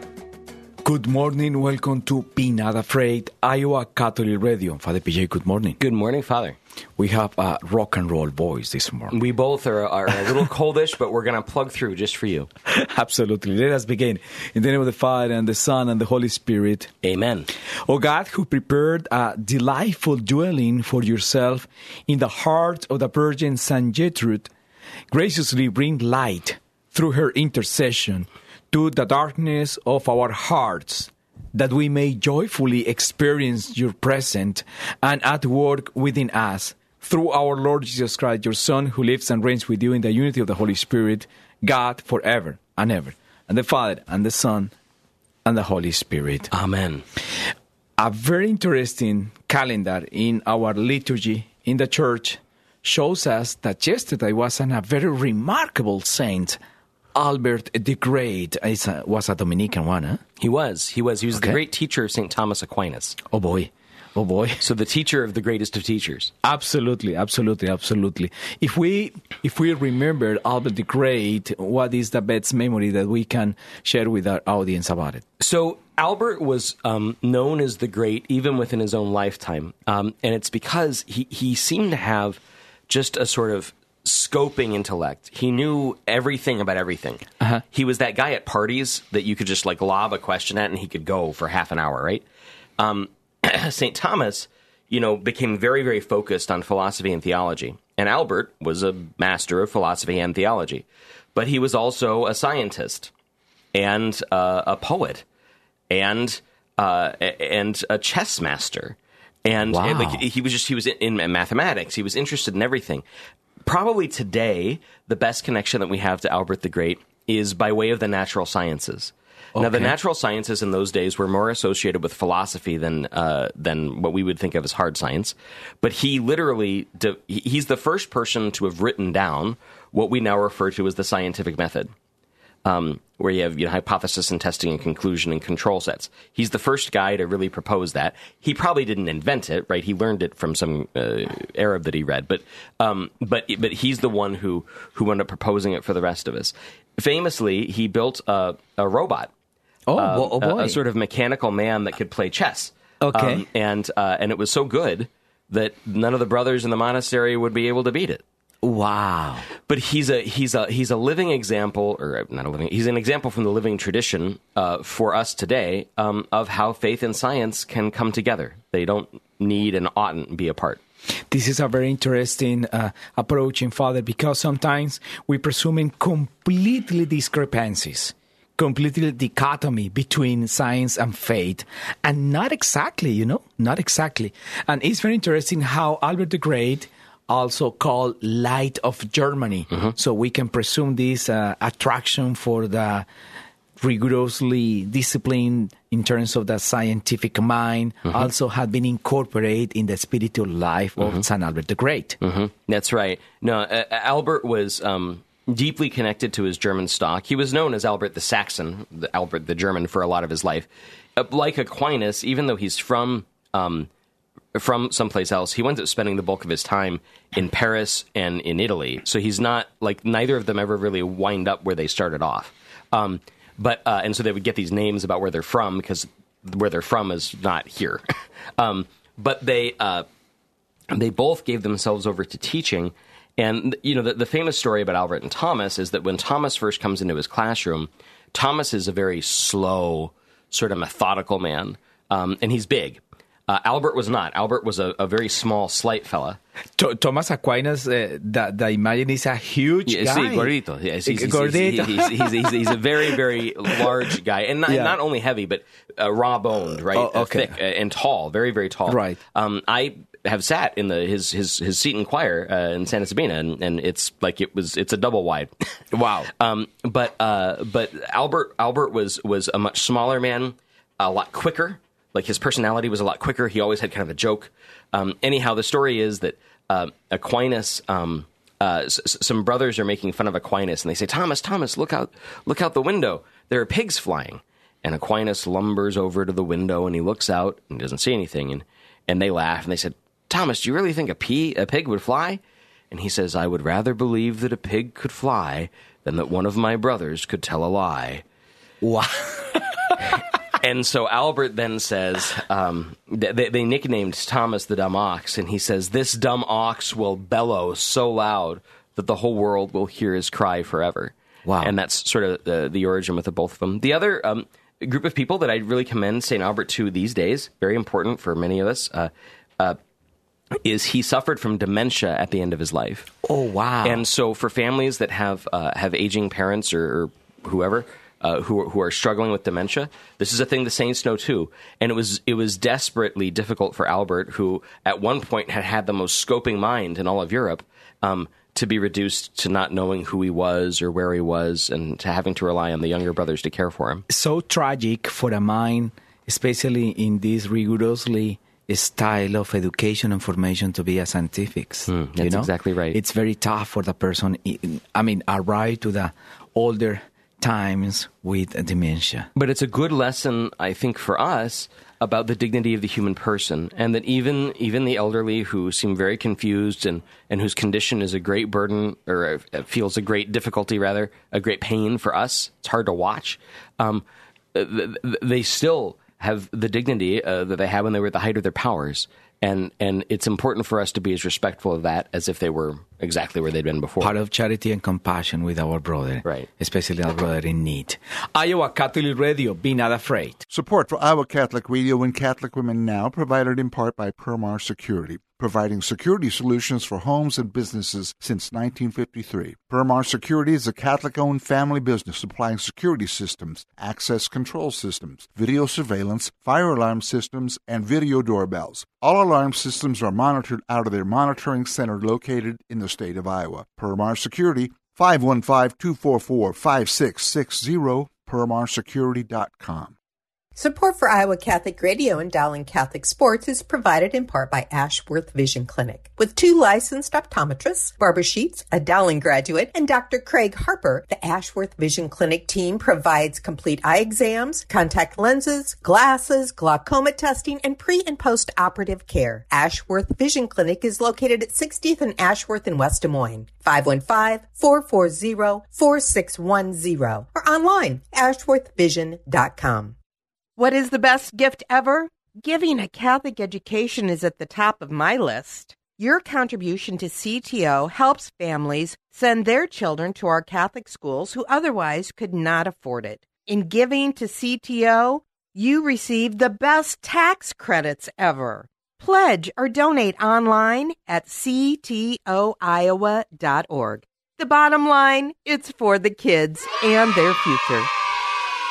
Good morning. Welcome to Be Not Afraid, Iowa Catholic Radio. Father PJ, good morning. Good morning, Father. We have a rock and roll voice this morning. We both are, are a little coldish, but we're going to plug through just for you. Absolutely. Let us begin. In the name of the Father, and the Son, and the Holy Spirit. Amen. O God, who prepared a delightful dwelling for yourself in the heart of the Virgin Saint Gertrude, graciously bring light through her intercession to the darkness of our hearts, that we may joyfully experience your presence and at work within us through our Lord Jesus Christ, your Son, who lives and reigns with you in the unity of the Holy Spirit, God forever and ever. And the Father, and the Son, and the Holy Spirit. Amen. A very interesting calendar in our liturgy in the church shows us that yesterday was an, a very remarkable saint, Albert the Great. Is a- was a Dominican one, huh? He was. He was. He was Okay. the great teacher of St. Thomas Aquinas. Oh boy. Oh boy. So the teacher of the greatest of teachers. Absolutely, absolutely, absolutely. If we if we remember Albert the Great, what is the best memory that we can share with our audience about it? So Albert was um, known as the great even within his own lifetime, um, and it's because he he seemed to have just a sort of scoping intellect. He knew everything about everything. He was that guy at parties that you could just like lob a question at, and he could go for half an hour, right? Um, St. Thomas, you know, became very, very focused on philosophy and theology. And Albert was a master of philosophy and theology. But he was also a scientist and uh, a poet and uh, and a chess master. And, Wow. like, he was just he was in, in mathematics. He was interested in everything. Probably today, the best connection that we have to Albert the Great is by way of the natural sciences. Now, the natural sciences in those days were more associated with philosophy than uh, than what we would think of as hard science. But he literally de- he's the first person to have written down what we now refer to as the scientific method um, where you have you know, hypothesis and testing and conclusion and control sets. He's the first guy to really propose that. He probably didn't invent it, right? He learned it from some uh, Arab that he read, but um, but but he's the one who who ended up proposing it for the rest of us. Famously, he built a, a robot, Oh, um, bo- oh a- a, sort of mechanical man that could play chess. Okay. Um, and uh, and it was so good that none of the brothers in the monastery would be able to beat it wow. but he's a he's a he's a living example, or uh, not a living. He's an example from the living tradition uh, for us today um, of how faith and science can come together. They don't need and oughtn't be apart. This is a very interesting uh, approach in Father because sometimes we presume in completely discrepancies, completely dichotomy between science and faith, and not exactly, you know, not exactly. And it's very interesting how Albert the Great also called light of Germany. So we can presume this uh, attraction for the rigorously disciplined in terms of the scientific mind also had been incorporated in the spiritual life of Saint Albert the Great. That's right. No, uh, Albert was um, deeply connected to his German stock. He was known as Albert the Saxon, the Albert the German, for a lot of his life. Uh, like Aquinas, even though he's from um, from someplace else, he winds up spending the bulk of his time in Paris and in Italy. So he's not like neither of them ever really wind up where they started off. Um, but uh, and so they would get these names about where they're from because where they're from is not here. um, but they uh, they both gave themselves over to teaching. And you know the, the famous story about Albert and Thomas is that when Thomas first comes into his classroom, Thomas is a very slow, sort of methodical man, um, and he's big. Uh, Albert was not. Albert was a, a very small, slight fella. To- Thomas Aquinas, uh, the, the imagine is a huge Yeah, guy. sí, gordito. Yes, he's, he's, he's, Gordito. he's, he's, he's, he's a very, very large guy, and not, Yeah. not only heavy, but uh, raw boned, right? Oh, Uh, okay. thick uh, and tall, very, very tall. Right. Um, I have sat in the his his his seat in choir uh, in Santa Sabina, and, and it's like it was it's a double wide. Wow. Um, but uh, but Albert Albert was was a much smaller man, a lot quicker. Like his personality was a lot quicker. He always had kind of a joke. Um, anyhow, the story is that uh, Aquinas. Um, uh, s- some brothers are making fun of Aquinas, and they say, "Thomas, Thomas, look out! Look out the window! There are pigs flying." And Aquinas lumbers over to the window, and he looks out and doesn't see anything. And and they laugh, and they said, "Thomas, do you really think a pea, a pig would fly?" And he says, I would rather believe that a pig could fly than that one of my brothers could tell a lie. Wow. And so Albert then says, um, they, they nicknamed Thomas the dumb ox, and he says, This dumb ox will bellow so loud that the whole world will hear his cry forever. Wow. And that's sort of the, the origin with the both of them. The other um, group of people that I really commend St. Albert to these days, very important for many of us, uh, uh, is he suffered from dementia at the end of his life. Oh, wow. And so, for families that have uh, have aging parents or, or whoever uh, who who are struggling with dementia, this is a thing the saints know too. And it was it was desperately difficult for Albert, who at one point had had the most scoping mind in all of Europe. Um, to be reduced to not knowing who he was or where he was, and to having to rely on the younger brothers to care for him. so tragic for a mind, especially in this rigorously style of education and formation to be a scientifics. you Hmm, that's know? exactly right. It's very tough for the person. I mean, arrive to the older times with dementia. But it's a good lesson, I think, for us about the dignity of the human person, and that even even the elderly who seem very confused and, and whose condition is a great burden or feels a great difficulty, rather a great pain for us. It's hard to watch. Um, th- th- they still have the dignity uh, that they had when they were at the height of their powers. And, and it's important for us to be as respectful of that as if they were exactly where they'd been before. Part of charity and compassion with our brother, Right. especially our brother in need. Iowa Catholic Radio, be not afraid. Support for Iowa Catholic Radio and Catholic Women Now provided in part by Permar Security, providing security solutions for homes and businesses since 1953. Permar Security is a Catholic owned family business supplying security systems, access control systems, video surveillance, fire alarm systems, and video doorbells. All alarm systems are monitored out of their monitoring center located in the state of Iowa. Permar Security, 515 244 5660, permarsecurity.com. Support for Iowa Catholic Radio and Dowling Catholic Sports is provided in part by Ashworth Vision Clinic. With two licensed optometrists, Barbara Sheets, a Dowling graduate, and Dr. Craig Harper, the Ashworth Vision Clinic team provides complete eye exams, contact lenses, glasses, glaucoma testing, and pre and post operative care. Ashworth Vision Clinic is located at 60th and Ashworth in West Des Moines. 515-440-4610 or online, ashworthvision.com. What is the best gift ever? Giving a Catholic education is at the top of my list. Your contribution to CTO helps families send their children to our Catholic schools who otherwise could not afford it. In giving to CTO, you receive the best tax credits ever. Pledge or donate online at ctoiowa.org. The bottom line, it's for the kids and their future.